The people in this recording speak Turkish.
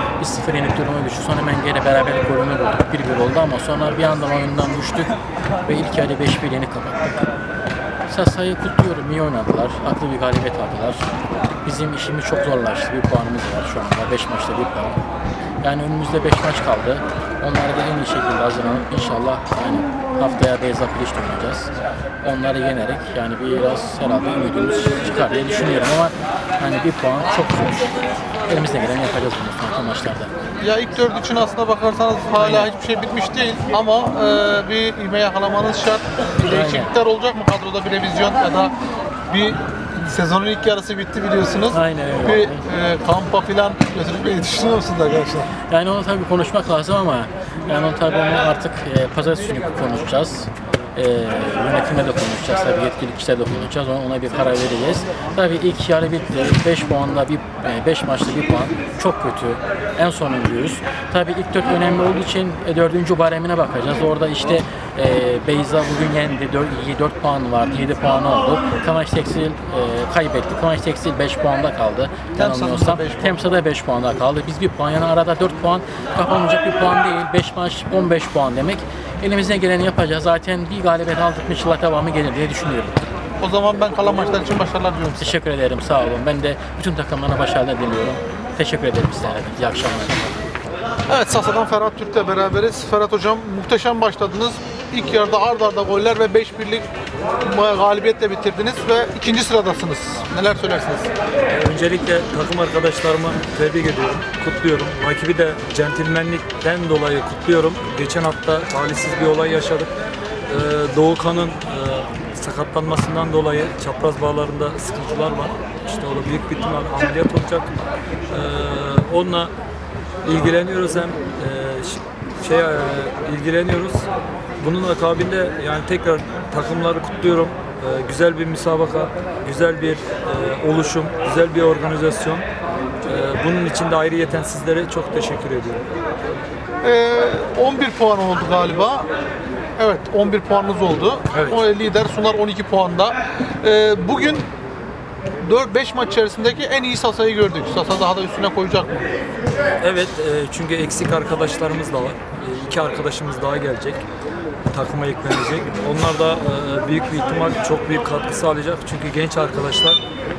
Bir 0 yenik duruma düştü. Sonra hemen geri beraber golünü bulduk. 1-1 oldu ama sonra bir anda oyundan düştük ve ilk yarı 5-1 yenik kapattık. Sasa'yı kutluyorum. iyi oynadılar. Aklı bir galibiyet aldılar. Bizim işimiz çok zorlaştı. Bir puanımız var şu anda. 5 maçta bir puan. Yani önümüzde 5 maç kaldı. Onları da en iyi şekilde hazırlanıp inşallah yani haftaya Beyza Piliç oynayacağız. Onları yenerek yani biraz herhalde ümidimiz çıkar diye düşünüyorum ama hani bir puan çok zor. Elimizden geleni yapacağız bundan sonraki maçlarda. Ya ilk dört için aslında bakarsanız hala hiçbir şey bitmiş değil ama e, bir ivme yakalamanız şart. Değişiklikler olacak mı kadroda bir revizyon ya da bir sezonun ilk yarısı bitti biliyorsunuz. Aynen öyle. Bir e, kampa falan götürmeyi düşünüyor musunuz arkadaşlar? Yani onu tabii konuşmak lazım ama yani onu tabii onu artık e, pazartesi günü konuşacağız. E, yönetimle de konuşacağız tabii yetkili kişilerle de konuşacağız. Ona, ona bir karar vereceğiz. Tabii ilk yarı bitti. 5 puanla bir 5 maçta bir puan çok kötü. En sonuncuyuz. Tabii ilk dört önemli olduğu için e, dördüncü baremine bakacağız. Orada işte e, Beyza bugün yendi. 4, 4 puan vardı. 7 puanı oldu. Kamaş Tekstil e, kaybetti. Kamaş Tekstil 5 puanda kaldı. Yanılmıyorsam. puan. Temsa'da 5 puanda kaldı. Biz bir puan yani arada 4 puan kapanmayacak bir puan değil. 5 maç 15 puan demek. Elimizden geleni yapacağız. Zaten bir galibiyet aldık mı inşallah devamı gelir diye düşünüyorum. O zaman ben kalan maçlar için başarılar diliyorum size. Teşekkür ederim. Sağ olun. Ben de bütün takımlarına başarılar diliyorum. Teşekkür ederim sizlere. İyi akşamlar. Evet Sasa'dan Ferhat Türk'le beraberiz. Ferhat hocam muhteşem başladınız. İlk yarıda ard arda goller ve 5-1'lik galibiyetle bitirdiniz ve ikinci sıradasınız. Neler söylersiniz? Öncelikle takım arkadaşlarımı tebrik ediyorum, kutluyorum. Rakibi de centilmenlikten dolayı kutluyorum. Geçen hafta talihsiz bir olay yaşadık. Ee, Doğukan'ın e, sakatlanmasından dolayı çapraz bağlarında sıkıntılar var. İşte o büyük bir ihtimal ameliyat olacak. Ee, onunla ilgileniyoruz hem şey ilgileniyoruz. Bunun akabinde yani tekrar takımları kutluyorum. Ee, güzel bir müsabaka, güzel bir e, oluşum, güzel bir organizasyon. Ee, bunun için de ayrıyeten sizlere çok teşekkür ediyorum. Ee, 11 puan oldu galiba. Evet 11 puanınız oldu. Evet. O lider Sunar 12 puanda. Ee, bugün 4-5 maç içerisindeki en iyi Sasa'yı gördük. Sasa daha da üstüne koyacak mı? Evet, e, çünkü eksik arkadaşlarımız da var. E, iki arkadaşımız daha gelecek. Takıma eklenecek. Onlar da e, büyük bir ihtimal çok büyük katkı sağlayacak. Çünkü genç arkadaşlar